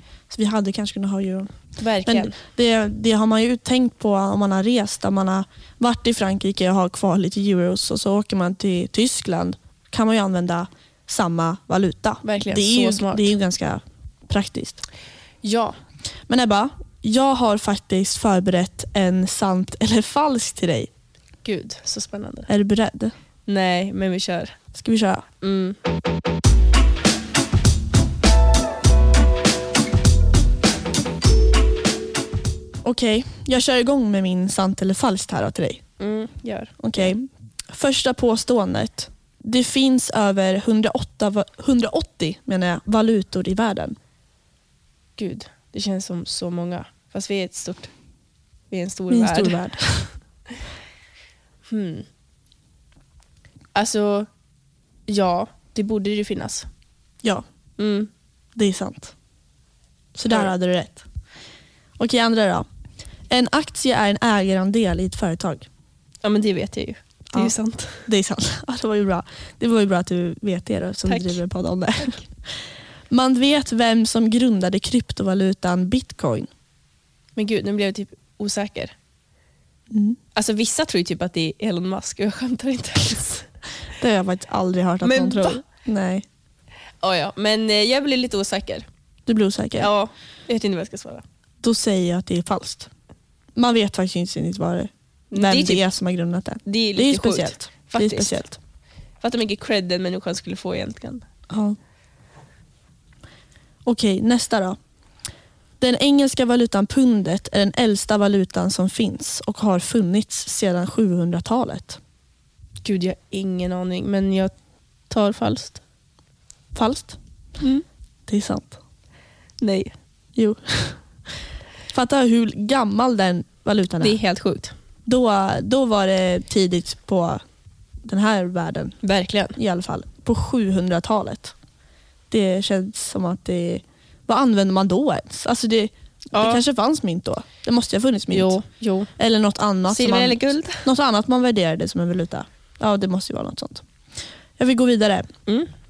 Så vi hade kanske kunnat ha euron. Verkligen. Men det, det har man ju tänkt på om man har rest, om man har varit i Frankrike och har kvar lite euros och så åker man till Tyskland kan man ju använda samma valuta. Verkligen, det är så ju, smart. Det är ju ganska praktiskt. ja, Men Ebba, jag har faktiskt förberett en sant eller falskt till dig. gud så spännande. Är du beredd? Nej, men vi kör. Ska vi köra? Mm. Okej, jag kör igång med min sant eller falskt här då till dig. Mm, gör. Okej. Första påståendet. Det finns över 108, va- 180 menar jag, valutor i världen. Gud, det känns som så många. Fast vi är ett stort... Vi är en stor I en värld. stor värld. Hmm. Alltså, ja, det borde ju finnas. Ja, Mm. det är sant. Så där Ja. hade du rätt. Okej, andra då. En aktie är en ägarandel i ett företag. Ja, men det vet jag ju. Det är Ja. ju sant. Det är sant. Ja, det, var ju bra. det var ju bra att du vet det då, som Tack. driver en podd om det. Man vet vem som grundade kryptovalutan bitcoin. Men gud, nu blev jag typ osäker. Mm. Alltså vissa tror ju typ att det är Elon Musk och jag skämtar inte alls. Det har jag faktiskt aldrig hört att Men någon tror. va? Nej, Ja, ja, men eh, jag blir lite osäker. du blir osäker. Ja, jag vet inte vad jag ska svara. Då säger jag att det är falskt. Man vet faktiskt inte riktigt vad det, vem det det är är, typ- som har grundat det. Det är lite Det är ju sjukt. speciellt. Det är Faktiskt. speciellt. Fattar hur mycket cred den människan skulle få egentligen. Ja. Okej, nästa då. Den engelska valutan pundet är den äldsta valutan som finns och har funnits sedan 700-talet. Gud, jag har ingen aning, men jag tar falskt. Falskt? Mm. Det är sant. Nej, Jo. Fatta hur gammal den valutan är. det är helt sjukt. Då, då var det tidigt på den här världen Verkligen. i alla fall. På 700-talet. Det känns som att det... Vad använde man då ens? Alltså det, det Ja. kanske fanns mynt då? Det måste ju ha funnits mynt. Jo, jo. Eller något annat, som Silver eller man, guld? något annat man värderade som en valuta. Ja, det måste ju vara något sånt. Jag vill gå vidare. Mm.